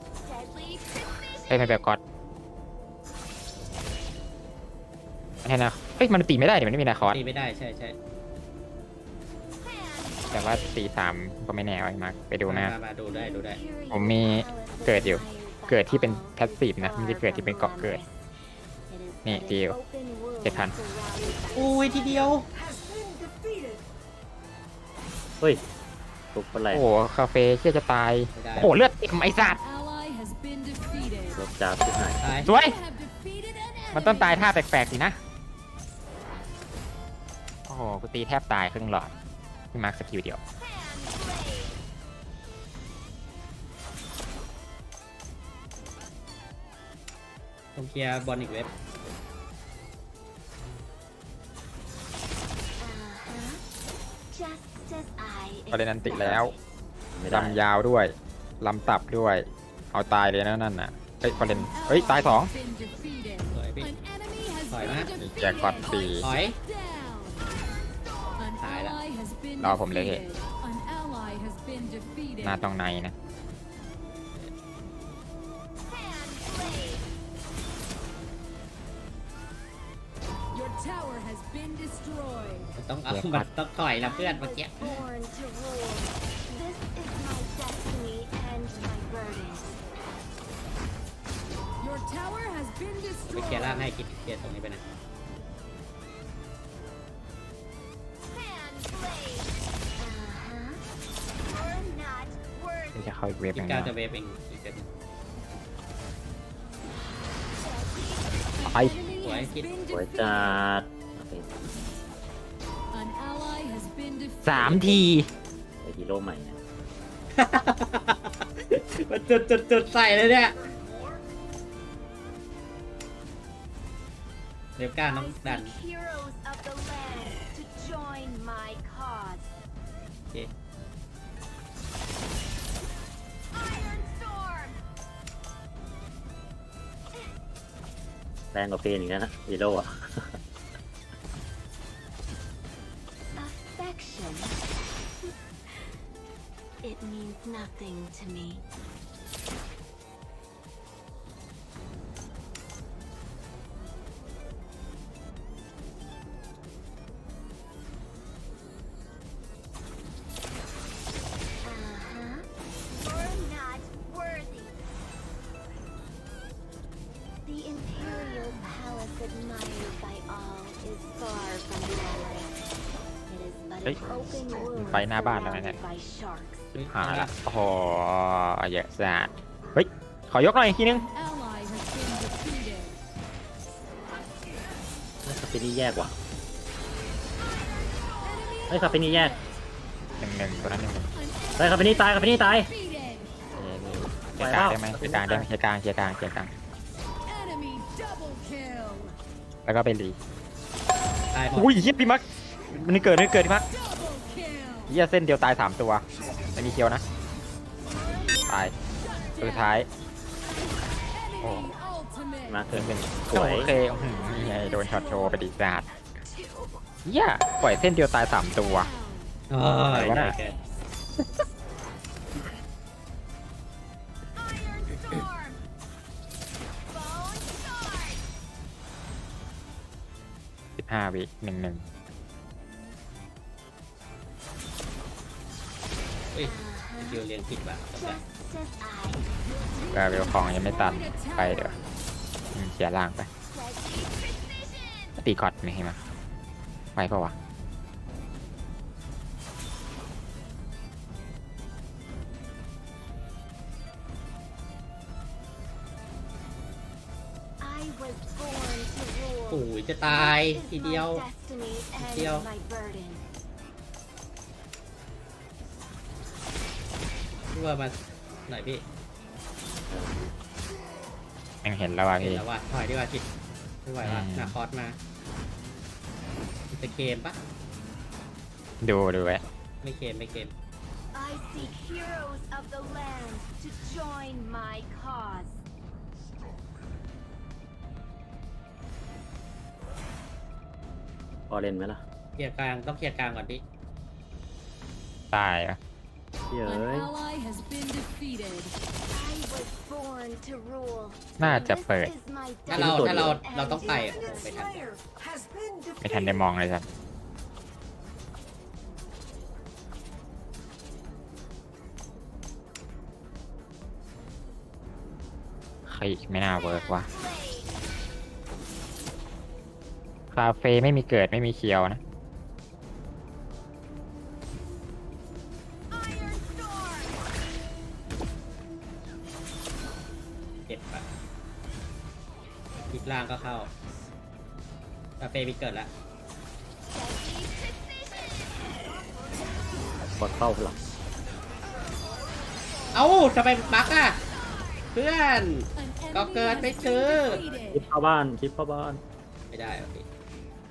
Deadly เอ้ย precision! ไม่แบบก๊อตให้นะเฮ้ยมันตีไม่ได้เดี๋ยวมันไม่มีนาคอร์สตีไม่ได้ใช่ใช่แต่ว่าตีสามก็ไม่แน่ไว้มาไปดูนะ มามาดูได้ดูได้ ผมมีเกิดอยู่ เกิดที่เป็นแพสซีฟนะไม่ใช่เกิดที่เป็นเกาะเกิด นี่ดีลเจ็ดพันโอ้ยทีเดียว Has been defeated. เฮ้ยทุกคนไรโอ้โหคาเฟ่เชี่ยจะตายไม่ได้ โอ้โหเลือดเต็มไอ้สัต An ว์ ally has been defeated. ลบจ้าบทุกไหนตายสวย You have defeated an มันต้อง enemy. ตายท่าแปลกๆสินะ โอ้โหกูตีแทบตายครึ่งหลอดที่มาร์คสกิลเดียว ผมเคลียร์บอลอีกเว็บ ประเด็นอันติแล้วไม่ได้ลำยาวด้วยลำตับด้วย เอาตายเลยนะนั่นน่ะเฮ้ยประเด็นเฮ้ยตายสอง Been defeated. สวยพี่ An enemy has Sorry, been man. defeated. แจ็คพอตสี่ถอย Down. An Tài lắm. ally has been Lo ผมเลย defeated. An ally has been defeated. หน้าตรงในนะ ต้องเอามันต้องถอยละเพื่อนเมื่อกี้ born to rule. This is my destiny and my burden. Your tower has been ไปเคลียร์ล่าง destroyed. ให้คิดเคลียร์ตรงนี้ไปนะ Fan blade. Uh-huh. You're not worthy. ที่จะเข้าอีกเวฟหคิดนึงกล้านะจะเวฟเองอีกเซตหนึ่งไป Enemy Ủa, has cái- been สวย defeated. จัดโอเค สามทีไอฮีโร่ใหม่เนี่ยมันจุดจุดจุดใส่เลยเนี่ยเดี๋ยวกล้า I ต้องดัน seek heroes of the land to join my cause. โอเค Iron Storm. แรงกว่าเฟนอีกแล้วนะฮีโร่อะ It means nothing to me. Uh-huh. You're not worthy. The imperial palace admired by all is far from glamorous. It is but Ê, an open wound ไปหน้าบ้านแล้วนะเนี่ย surrounded by sharks. หาละโอ้โหเยอะสาดเฮ้ย ขอยกหน่อยอีกทีนึง Ally has been defeated. คาเฟนี่แยกว่ะ Enemy เฮ้ยคาเฟนี่แยกหนึ่งหนึ่งตัวนั้นหนึ่งหนึ่ง an เฮ้ยคาเฟนี่ตายคาเฟนี่ตาย defeated. เคลียร์กลางได้ไหมเคลียร์กลางได้ไหมเคลียร์กลางเคลียร์กลางเคลียร์กลาง Enemy double kill. แล้วก็ไปรีตายหมดอุ้ยเฮียพี่มักมันนี่เกิดมันนี่เกิดพี่มัก Double kill. เฮียเส้นเดียวตายสามตัว ไม่มีเคียวนะ ตายตัวสุดท้าย Enemy ultimate. มาเกินเป็นสโอวยเคอื้อหือนี่ไงโดนช็อตโชว์ไปดีจัดเฮียปล่อยเส้นเดียวตายสามตัวโอ้ยไหนวะน่ะ แก Iron Storm. Bone Sword. สิบห้าวิหนึ่งหนึ่ง เฮ้ยเดียวเรียงผิดว่ะจำได้ Just as I กาเวลของยังไม่ตันไปเดี๋ยวอืมเคลียร์ล่างไป precision. ตีกอดไม่ให้มาไปเปล่าวะ I was born to โอ้ rule. ยจะตาย This is ทีเดียว my destiny and เดียว พี่ว่ามาหน่อยพี่ยังเห็นแล้วว่ะเห็นพี่แล้วว่าถอยดีกว่าคิดไม่ไหวละอืมนาคอสมาจะเคมปะดูดูไว้ไม่เคมไม่เคม I seek heroes of the land to join my cause. พอเล่นไหมล่ะ เคลียร์กลางต้องเคลียร์กลางก่อนพี่ตายอะ เฮ้ย An ally has been defeated. I was born to rule. น่าจะ This เปิด is my ถ้าเรา destiny ถ้าเรา and เราต้องไป my อะผมไปทัน Slayer has been ไม่ทัน defeated. ได้มองเลยสันใครอีกไม่น่าเวิร์กว่ะ blade. คาเฟ่ไม่มีเกิดไม่มีเคียวนะ ล่างก็เข้าคาเฟ่พี่เกิดแล้ว Deadly precision. กดเข้าหลังเอ้าทำไมบักอะเพื่อน An Có enemy cơ has mấy been chứ. คลิป defeated. เข้าบ้านคลิปเข้าบ้านไม่ได้โอเค